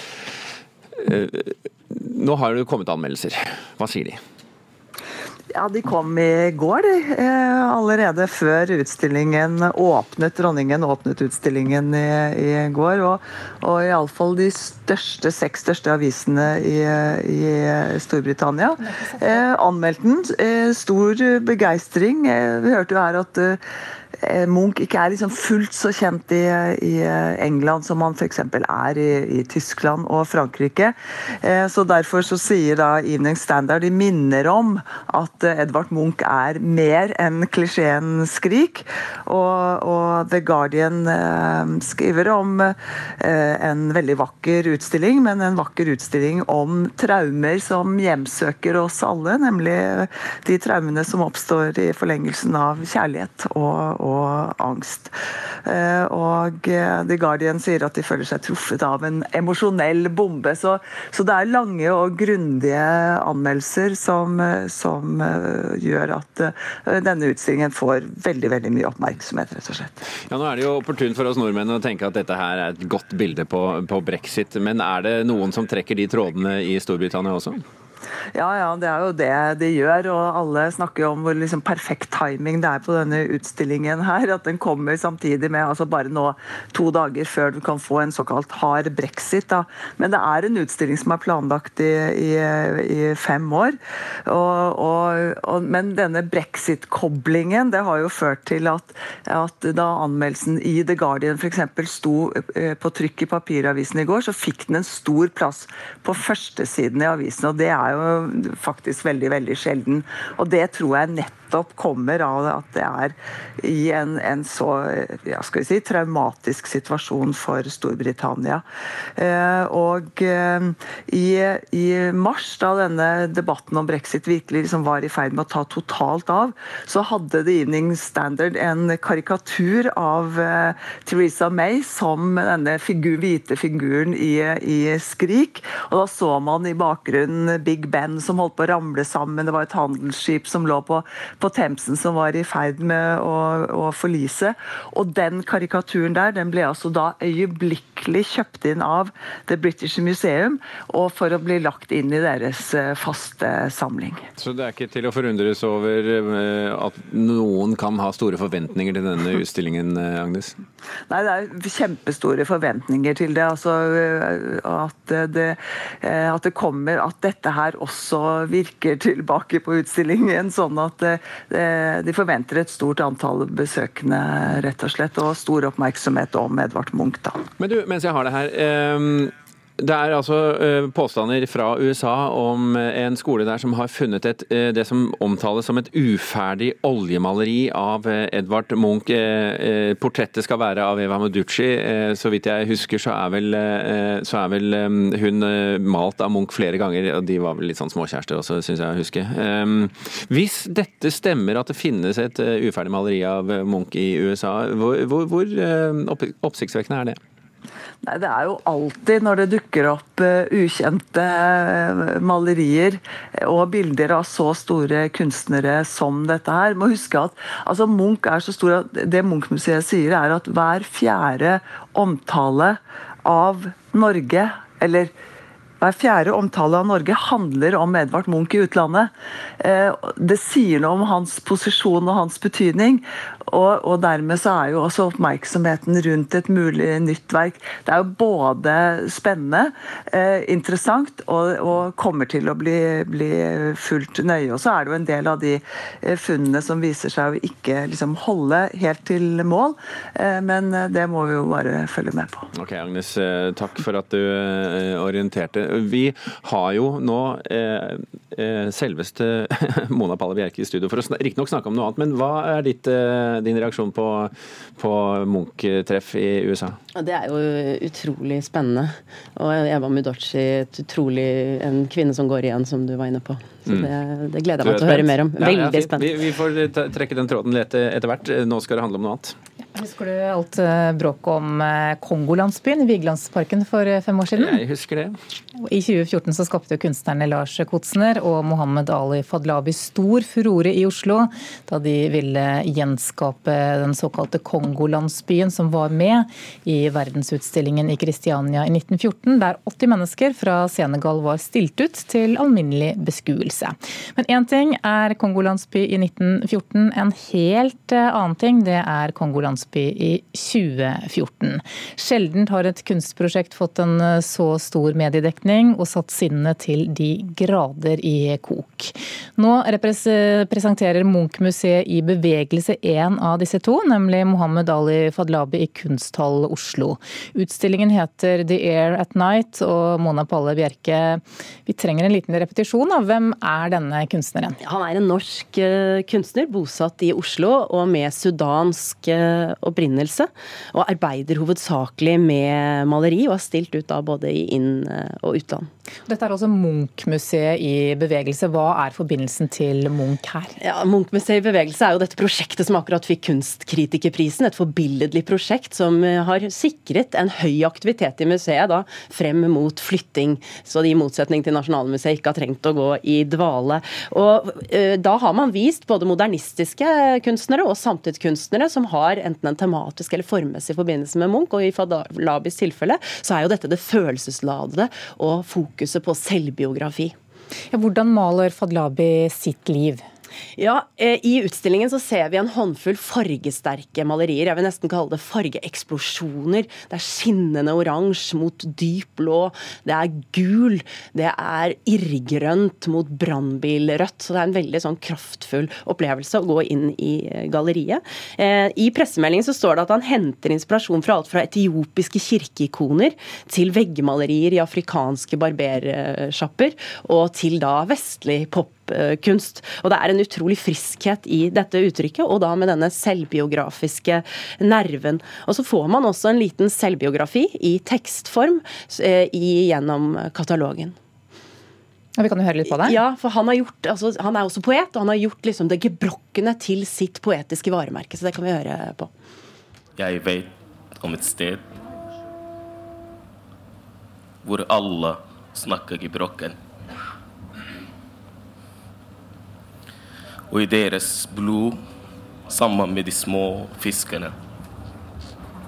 Nå har det kommet anmeldelser. Hva sier de? Ja, De kom i går, de. Eh, allerede før utstillingen åpnet. Dronningen åpnet utstillingen i, i går. Og, og iallfall de største, seks største avisene i, i Storbritannia eh, anmeldte den. Eh, stor begeistring. Eh, vi hørte jo her at Eh, Munch ikke er liksom fullt så kjent i, i England som han f.eks. er i, i, Tyskland og Frankrike. Eh, så Derfor så sier da Evening Standard de minner om at Edvard Munch er mer enn klisjeen Skrik. Og, og, The Guardian eh, skriver om en veldig vakker utstilling, men en vakker utstilling om traumer som hjemsøker oss alle. Nemlig de traumene som oppstår i forlengelsen av kjærlighet og og angst. Og The Guardian sier at de føler seg truffet av en emosjonell bombe. Så, så det er lange og grundige anmeldelser som, som gjør at denne utstillingen får veldig veldig mye oppmerksomhet, rett og slett. Ja, Nå er det jo opportunt for oss nordmenn å tenke at dette her er et godt bilde på, på brexit, men er det noen som trekker de trådene i Storbritannia også? Ja, ja, det er jo det de gjør. Og alle snakker om hvor liksom perfekt timing det er på denne utstillingen her. At den kommer samtidig med altså bare nå to dager før du kan få en såkalt hard brexit. Da. Men det er en utstilling som er planlagt i, i, i fem år. Og, og, og, men denne brexit-koblingen det har jo ført til at, at da anmeldelsen i The Guardian f.eks. sto eh, på trykk i papiravisen i går, så fikk den en stor plass på førstesiden i avisen. og det er jo faktisk veldig, veldig sjelden. Og det tror jeg nettopp kommer av at det er i en, en så ja, skal vi si, traumatisk situasjon for Storbritannia. Eh, og eh, i, i, mars, da denne debatten om brexit virkelig liksom var i ferd med å ta totalt av, så hadde The Evening Standard en karikatur av eh, Theresa May som denne figur, hvite figuren i, i Skrik. Og da så man i bakgrunnen Big Ben som holdt på å ramle sammen. Det var et handelsskip som lå på, på Themsen som var i ferd med å, å, forlise. Og den karikaturen der den ble altså da øyeblikkelig kjøpt inn av The British Museum og for å bli lagt inn i deres eh, faste samling. Så det er ikke til å forundres over eh, at noen kan ha store forventninger til denne utstillingen, eh, Agnes? Nei, det er kjempestore forventninger til det. Altså at det, at det kommer At dette her også virker tilbake på utstillingen. Sånn at de forventer et stort antall besøkende, rett og slett. Og stor oppmerksomhet om Edvard Munch, da. Men du, mens jeg har det her. Det er altså eh, påstander fra USA om eh, en skole der som har funnet et, eh, det som omtales som et uferdig oljemaleri av Edvard Munch. Portrettet skal være av Eva Moducci. Så vidt jeg husker så er vel, så er vel hun malt av Munch flere ganger, og de var vel litt sånn småkjærester også, syns jeg å huske. Hvis dette stemmer at det finnes et uferdig maleri av Munch i USA, hvor, hvor, hvor oppsiktsvekkende er det? Nei, Det er jo alltid når det dukker opp uh, ukjente uh, malerier og bilder av så store kunstnere som dette her. Må huske at altså, Munch er så stor at Det Munch-museet sier, er at hver fjerde omtale av Norge, eller hver fjerde omtale av Norge handler om Edvard Munch i utlandet. Eh, det sier noe om hans posisjon og hans betydning. Og, og, dermed så er jo også oppmerksomheten rundt et mulig nytt verk Det er jo både spennende, eh, interessant og, og, kommer til å bli, bli, fulgt nøye. Og så er det jo en del av de eh, funnene som viser seg å ikke liksom, holde helt til mål. Men det må vi jo bare følge med på. Ok, Agnes, takk for at du orienterte. Vi har jo nå eh, eh selveste Mona Palle Bjerke i studio for å riktignok snakke om noe annet, men hva er ditt, eh, din reaksjon på, på Munch-treff i USA? Det er jo utrolig spennende. Og Eva Mudochi, utrolig en kvinne som går igjen, som du var inne på. Så mm. det, det gleder jeg meg til å høre mer om. Veldig ja, ja, spent. Vi, vi, får trekke den tråden etter hvert. Nå skal det handle om noe annet. Husker du alt eh, bråket om eh, Kongolandsbyen i Vigelandsparken for eh, fem år siden? Jeg husker det. I 2014 så skapte kunstnerne Lars Kotsner og Mohammed Ali Fadlabi stor furore i Oslo da de ville gjenskape den såkalte Kongolandsbyen som var med i verdensutstillingen i Kristiania i 1914, der 80 mennesker fra Senegal var stilt ut til alminnelig beskuelse. Men én ting er Kongolandsby i 1914, en helt annen ting det er Kongolandsby landsby i 2014. Sjelden har et kunstprosjekt fått en eh, så stor mediedekning og satt sinnet til de grader i kok. Nå presenterer Munch-museet i bevegelse en av disse to, nemlig Mohammed Ali Fadlabi i Kunsthall Oslo. Utstillingen heter The Air at Night, og Mona Palle Bjerke, vi trenger en liten repetisjon av hvem er denne kunstneren? Han er en norsk eh, kunstner bosatt i Oslo og med sudansk eh, opprinnelse. Og arbeider hovedsakelig med maleri, og har stilt ut da både i inn- og utland. Dette er også Munch-museet i bevegelse. Hva er forbindelsen til Munch her? Ja, Munch-museet i bevegelse er jo dette prosjektet som akkurat fikk Kunstkritikerprisen. Et forbilledlig prosjekt som eh, har sikret en høy aktivitet i museet da, frem mot flytting. Så de i motsetning til Nasjonalmuseet ikke har trengt å gå i dvale. Og ø, Da har man vist både modernistiske kunstnere og samtidskunstnere som har enten en tematisk eller formmessig forbindelse med Munch. Og i Fadlabis tilfelle så er jo dette det følelsesladede og fokuset på selvbiografi. Ja, hvordan maler Fadlabi sitt liv? Ja, eh, I utstillingen så ser vi en håndfull fargesterke malerier. Jeg vil nesten kalle det fargeeksplosjoner. Det er skinnende oransje mot dyp blå. Det er gul. Det er irrgrønt mot brannbilrødt. Så det er en veldig sånn kraftfull opplevelse å gå inn i eh, galleriet. Eh, I pressemeldingen så står det at han henter inspirasjon fra alt fra etiopiske kirkeikoner til veggmalerier i afrikanske barbersjapper og til da vestlig pop kunst. Og Det er en utrolig friskhet i dette uttrykket, og da med denne selvbiografiske nerven. Og Så får man også en liten selvbiografi i tekstform eh, gjennom katalogen. Ja, vi kan jo høre litt på det. Ja, for han, gjort, altså, han er også poet, og han har gjort liksom det gebrokkene til sitt poetiske varemerke. Så det kan vi høre på. Jeg vet om et sted hvor alle snakker gebrokken. Og i deres blod, sammen med de små fiskene,